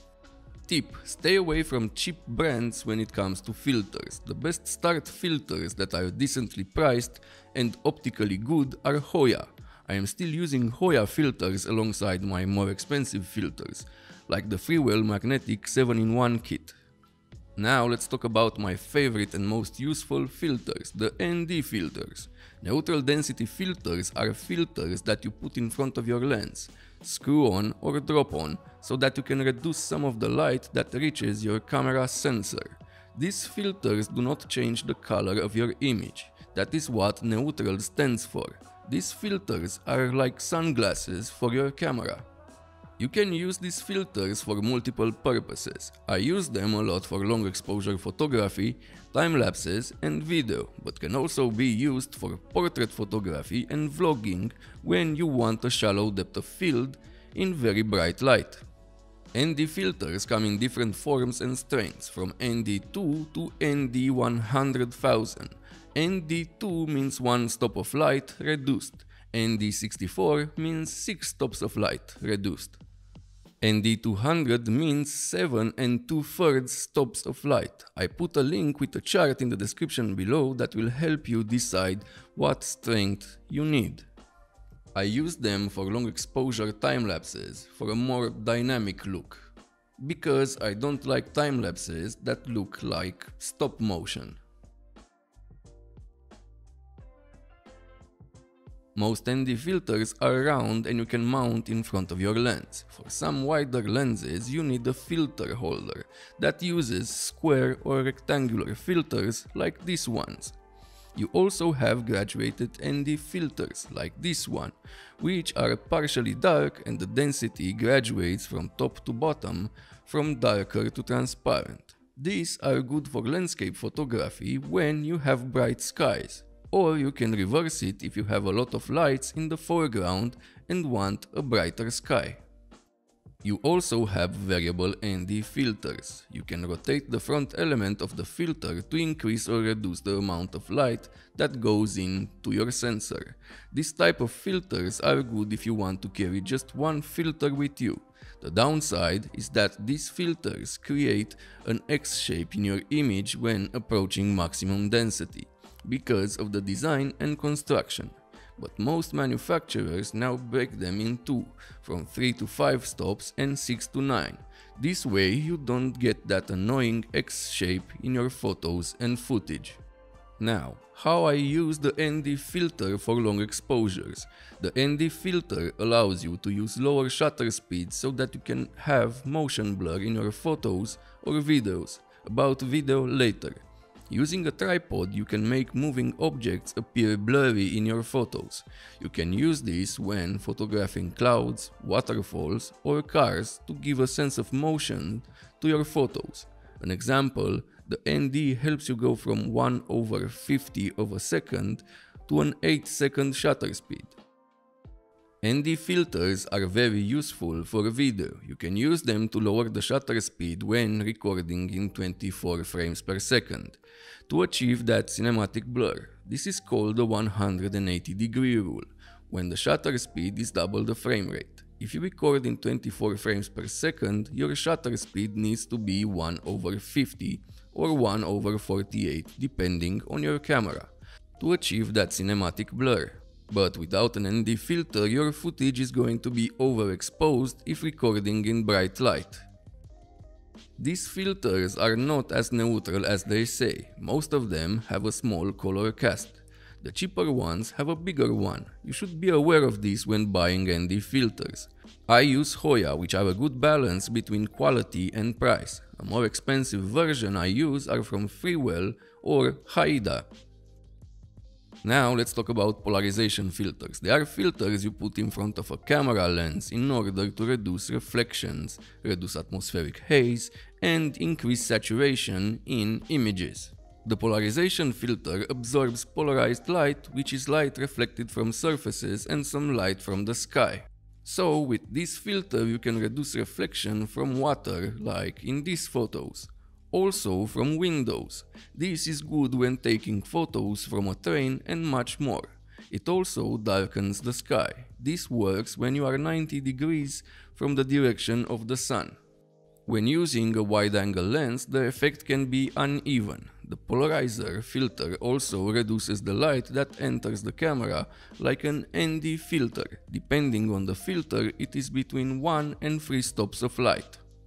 Tip, stay away from cheap brands when it comes to filters. The best start filters that are decently priced and optically good are Hoya. I am still using Hoya filters alongside my more expensive filters, like the Freewell Magnetic 7-in-1 kit. Now let's talk about my favorite and most useful filters, the ND filters. Neutral density filters are filters that you put in front of your lens, screw on or drop on, so that you can reduce some of the light that reaches your camera sensor. These filters do not change the color of your image. That is what neutral stands for. These filters are like sunglasses for your camera. You can use these filters for multiple purposes. I use them a lot for long exposure photography, time lapses and video, but can also be used for portrait photography and vlogging when you want a shallow depth of field in very bright light. ND filters come in different forms and strengths, from ND2 to ND100,000. ND2 means one stop of light reduced, ND64 means 6 stops of light reduced. ND200 means 7 and 2 thirds stops of light. I put a link with a chart in the description below that will help you decide what strength you need. I use them for long exposure time lapses for a more dynamic look. Because I don't like time lapses that look like stop motion. Most ND filters are round and you can mount in front of your lens. For some wider lenses you need a filter holder that uses square or rectangular filters like these ones. You also have graduated ND filters like this one, which are partially dark and the density graduates from top to bottom, from darker to transparent. These are good for landscape photography when you have bright skies or you can reverse it if you have a lot of lights in the foreground and want a brighter sky. You also have variable ND filters. You can rotate the front element of the filter to increase or reduce the amount of light that goes in to your sensor. This type of filters are good if you want to carry just one filter with you. The downside is that these filters create an X shape in your image when approaching maximum density because of the design and construction. But most manufacturers now break them in two, from 3 to 5 stops and 6 to 9. This way you don't get that annoying X shape in your photos and footage. Now, how I use the ND filter for long exposures. The ND filter allows you to use lower shutter speeds so that you can have motion blur in your photos or videos. About video later. Using a tripod you can make moving objects appear blurry in your photos. You can use this when photographing clouds, waterfalls or cars to give a sense of motion to your photos. An example, the ND helps you go from 1 over 50 of a second to an 8 second shutter speed. ND filters are very useful for video. You can use them to lower the shutter speed when recording in 24 frames per second to achieve that cinematic blur. This is called the 180 degree rule, when the shutter speed is double the frame rate. If you record in 24 frames per second, your shutter speed needs to be 1 over 50 or 1 over 48 depending on your camera to achieve that cinematic blur. But without an ND filter, your footage is going to be overexposed if recording in bright light. These filters are not as neutral as they say, most of them have a small color cast. The cheaper ones have a bigger one. You should be aware of this when buying ND filters. I use Hoya, which have a good balance between quality and price. A more expensive version I use are from Freewell or Haida. Now let's talk about polarization filters. They are filters you put in front of a camera lens in order to reduce reflections, reduce atmospheric haze, and increase saturation in images. The polarization filter absorbs polarized light, which is light reflected from surfaces and some light from the sky. So with this filter you can reduce reflection from water, like in these photos also from windows. This is good when taking photos from a train and much more. It also darkens the sky. This works when you are 90 degrees from the direction of the sun. When using a wide-angle lens, the effect can be uneven. The polarizer filter also reduces the light that enters the camera, like an ND filter. Depending on the filter, it is between 1 and 3 stops of light